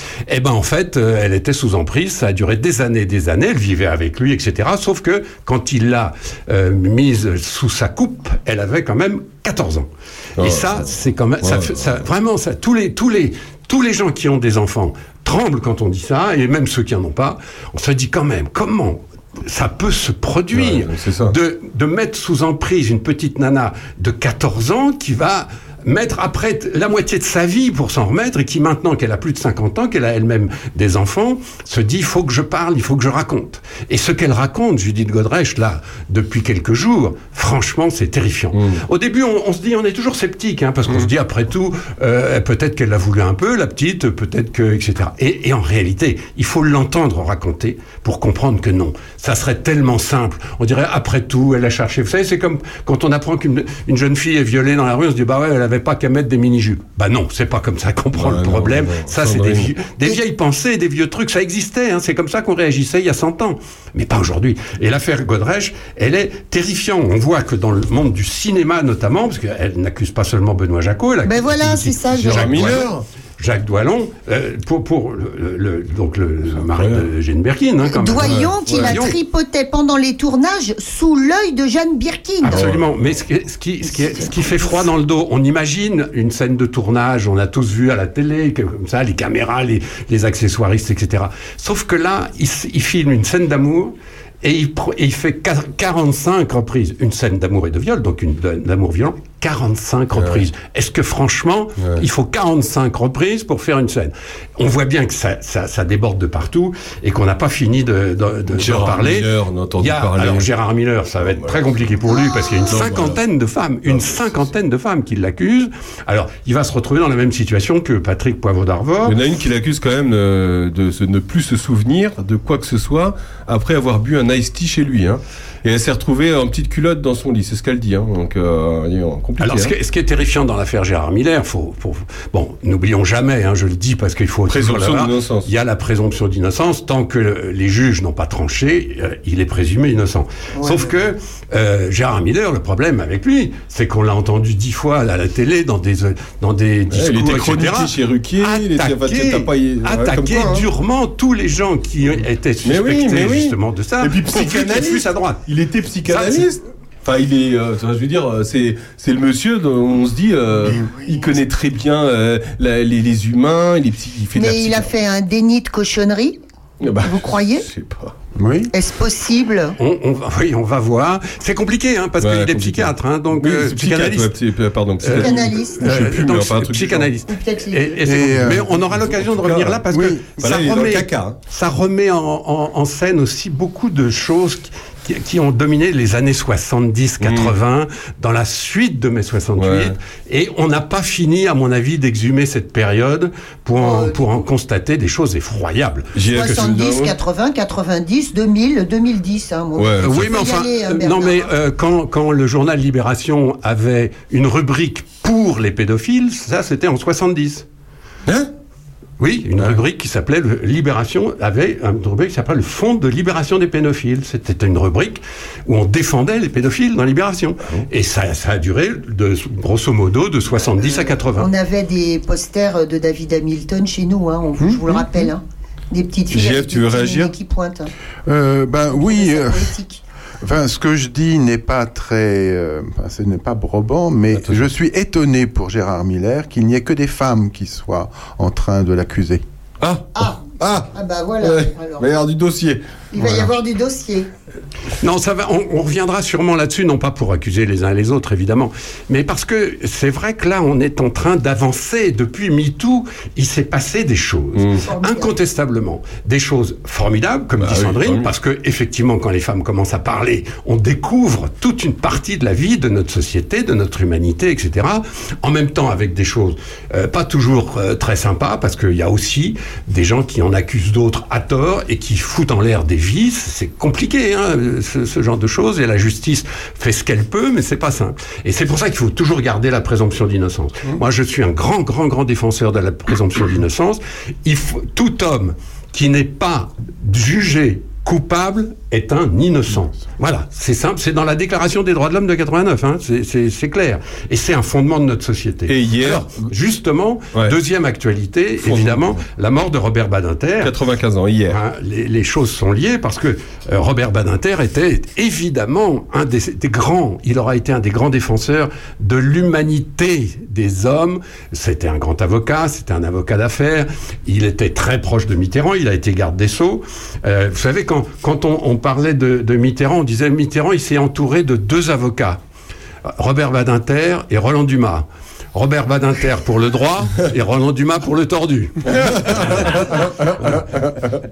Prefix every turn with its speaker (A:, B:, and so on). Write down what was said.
A: eh ben en fait, elle était sous emprise. Ça a duré des années, des années. Elle vivait avec lui, etc. Sauf que quand il l'a euh, mise sous sa coupe, elle avait quand même 14 ans. Et ça, c'est quand même, ça,
B: Oh.
A: ça- vraiment, ça, tous les, tous les, tous les gens qui ont des enfants tremblent quand on dit ça, et même ceux qui en ont pas. On se dit quand même, comment ça peut se produire de, de mettre sous emprise une petite nana de 14 ans qui va mettre après la moitié de sa vie pour s'en remettre et qui maintenant qu'elle a plus de 50 ans, qu'elle a elle-même des enfants, se dit il faut que je parle, il faut que je raconte. Et ce qu'elle raconte, Judith Godrèche, là, depuis quelques jours, franchement, c'est terrifiant. Au début, on, on se dit, on est toujours sceptique, hein, parce qu'on se dit, après tout, euh, peut-être qu'elle l'a voulu un peu, la petite, peut-être que, etc. Et, et en réalité, il faut l'entendre raconter pour comprendre que non. Ça serait tellement simple. On dirait, après tout, elle a cherché. Vous savez, c'est comme quand on apprend qu'une une jeune fille est violée dans la rue, on se dit, bah ouais, elle avait pas qu'à mettre des mini-jupes. Bah non, c'est pas comme ça qu'on prend le
B: non,
A: problème.
B: non,
A: ça, c'est des,
B: Sandrine.
A: vieux- des vieilles pensées, des vieux trucs. Ça existait. Hein. C'est comme ça qu'on réagissait il y a 100 ans. Mais pas aujourd'hui. Et l'affaire Godrèche, elle est terrifiante. On voit que dans le monde du cinéma, notamment, parce qu'elle n'accuse pas seulement Benoît Jacot, elle accuse
C: Ben voilà, c'est ça,
A: Jacques
C: Jacques. Miller.
A: Jacques Doillon, euh, pour, pour le, le- donc le, le mari de Jane Birkin. Hein.
C: Doyon qui la tripotait pendant les tournages sous l'œil de Jeanne Birkin.
A: Absolument. Mais ce qui, ce, qui, ce, qui est- ce qui fait froid dans le dos, on imagine une scène de tournage, on a tous vu à la télé, comme ça, les caméras, les, les accessoiristes, etc. Sauf que là, il, filme une scène d'amour. Et il, et il fait quar- 45 reprises. Une scène d'amour et de viol, donc une d'amour violent, 45 reprises. Est-ce que franchement, il faut 45 reprises pour faire une scène? On voit bien que ça, ça, ça déborde de partout et qu'on n'a pas fini de, de, de-
B: Gérard
A: parler.
B: Miller, on a entendu
A: Il y a-
B: parler.
A: Alors Gérard Miller, ça va être très compliqué pour lui parce qu'il y a une
B: Non,
A: cinquantaine de femmes, une cinquantaine de femmes qui l'accusent. Alors, il va se retrouver dans la même situation que Patrick Poivre d'Arvor.
B: Il y en a une qui l'accuse quand même euh, de, ne plus se souvenir de quoi que ce soit après avoir bu un iced tea chez lui. Hein. Et elle s'est retrouvée en petite culotte dans son lit, c'est ce qu'elle dit. Hein. Donc, euh, il compliqué.
A: Alors, ce qui,
B: hein.
A: est, ce qui est terrifiant dans l'affaire Gérard Miller, faut, faut- bon, n'oublions jamais, hein, je le dis parce qu'il faut
B: Présomption d'innocence.
A: Il y a la présomption d'innocence tant que le- les juges n'ont pas tranché, euh, il est présumé innocent. Sauf que euh, Gérard Miller, le problème avec lui, c'est qu'on l'a entendu dix fois à la télé dans des euh, dans des discours,
B: il était
A: etc.
B: chroniqué chez Ruquier, il ouais, comme quoi, hein.
A: durement tous les gens qui étaient
B: Mais oui,
A: suspectés
B: mais oui.
A: justement de ça.
B: Et puis psychanalyste.
A: à droite.
B: Il était
A: Ça,
B: psychanalyste. Enfin, il est. euh, je veux dire, euh, c'est c'est le monsieur dont on se dit, euh, il connaît très bien euh, la- les, les humains, il, est psy- il fait de la
C: Mais il a fait un déni de cochonnerie.
B: Ah bah,
C: Vous croyez
B: Je sais pas.
D: Oui.
C: Est-ce possible
A: On, on va- oui, on va voir. C'est compliqué, hein, parce
B: Ouais,
A: qu'il est psychiatre, hein, donc
B: Oui,
A: euh,
B: c'est psychiatre,
A: psychanalyste.
B: pardon, psy-
C: Psychanalyste.
B: Je sais plus, mais
A: donc,
B: enfin, un truc du
A: psychanalyste. Et, et
D: Et, euh,
A: mais on aura l'occasion de revenir là parce
D: oui.
A: que
B: Bah
A: ça, remet,
B: caca, hein.
A: ça remet en, en- en scène aussi beaucoup de choses qui, ont dominé les années 70-80 dans la suite de mai 68
B: Ouais.
A: et on n'a pas fini à mon avis d'exhumer cette période pour en, pour en constater des choses effroyables.
B: J'ai-
C: 70, 80, 90, 2000, 2010. Hein.
B: Ouais.
A: Euh, oui, mais enfin,
C: aller, hein,
A: euh, non, mais euh, quand, quand le journal Libération avait une rubrique pour les pédophiles, ça c'était en 70.
B: Hein?
A: Oui, une rubrique qui s'appelait Libération avait une rubrique qui s'appelait le Fonds de libération des pédophiles. C'était une rubrique où on défendait les pédophiles dans Libération. Et ça, ça a duré de grosso modo de 70 à 80.
C: On avait des posters de David Hamilton chez nous, hein, on vous- je vous le rappelle. hein. Des petites filles
B: tu veux réagir
C: qui pointent.
D: Euh, ben oui. Euh. Enfin, ce que je dis n'est pas très, euh, enfin, ce n'est pas probant, mais je suis étonné pour Gérard Miller qu'il n'y ait que des femmes qui soient en train de l'accuser.
B: Ah
C: Ah,
B: Ah
C: ah bah voilà.
B: Ouais.
C: Alors,
B: Il va y avoir du dossier.
C: il va y avoir du dossier.
A: Non, ça va. On, on reviendra sûrement là-dessus, non pas pour accuser les uns et les autres, évidemment, mais parce que c'est vrai que là, on est en train d'avancer. Depuis MeToo, il s'est passé des choses, incontestablement, des choses formidables, comme
B: Bah
A: dit Sandrine,
B: formidable.
A: parce que effectivement, quand les femmes commencent à parler, on découvre toute une partie de la vie de notre société, de notre humanité, etc. En même temps, avec des choses euh, pas toujours euh, très sympas, parce qu'il y a aussi des gens qui en accusent d'autres à tort et qui foutent en l'air des vices. C'est compliqué, hein, ce, ce genre de choses. Et la justice fait ce qu'elle peut, mais c'est pas simple. Et c'est pour ça qu'il faut toujours garder la présomption d'innocence. Moi, je suis un grand, grand, grand défenseur de la présomption d'innocence. Il faut tout homme qui n'est pas jugé coupable est un innocent. Voilà, c'est simple, c'est dans la Déclaration des droits de l'homme de 89, hein, c'est- clair. Et c'est un fondement de notre société.
B: Et hier
A: Alors, justement,
B: Ouais.
A: deuxième actualité,
B: Fondement.
A: évidemment, la mort de Robert Badinter.
B: 95 ans, hier.
A: Hein, les, les choses sont liées parce que euh, Robert Badinter était évidemment un des, des grands, il aura été un des grands défenseurs de l'humanité des hommes. C'était un grand avocat, c'était un avocat d'affaires. Il était très proche de Mitterrand, il a été garde des Sceaux. Euh, vous savez, quand, quand on, parlait de, Mitterrand, on disait Mitterrand, il s'est entouré de deux avocats, Robert Badinter et Roland Dumas. Robert Badinter pour le droit et Roland Dumas pour le tordu.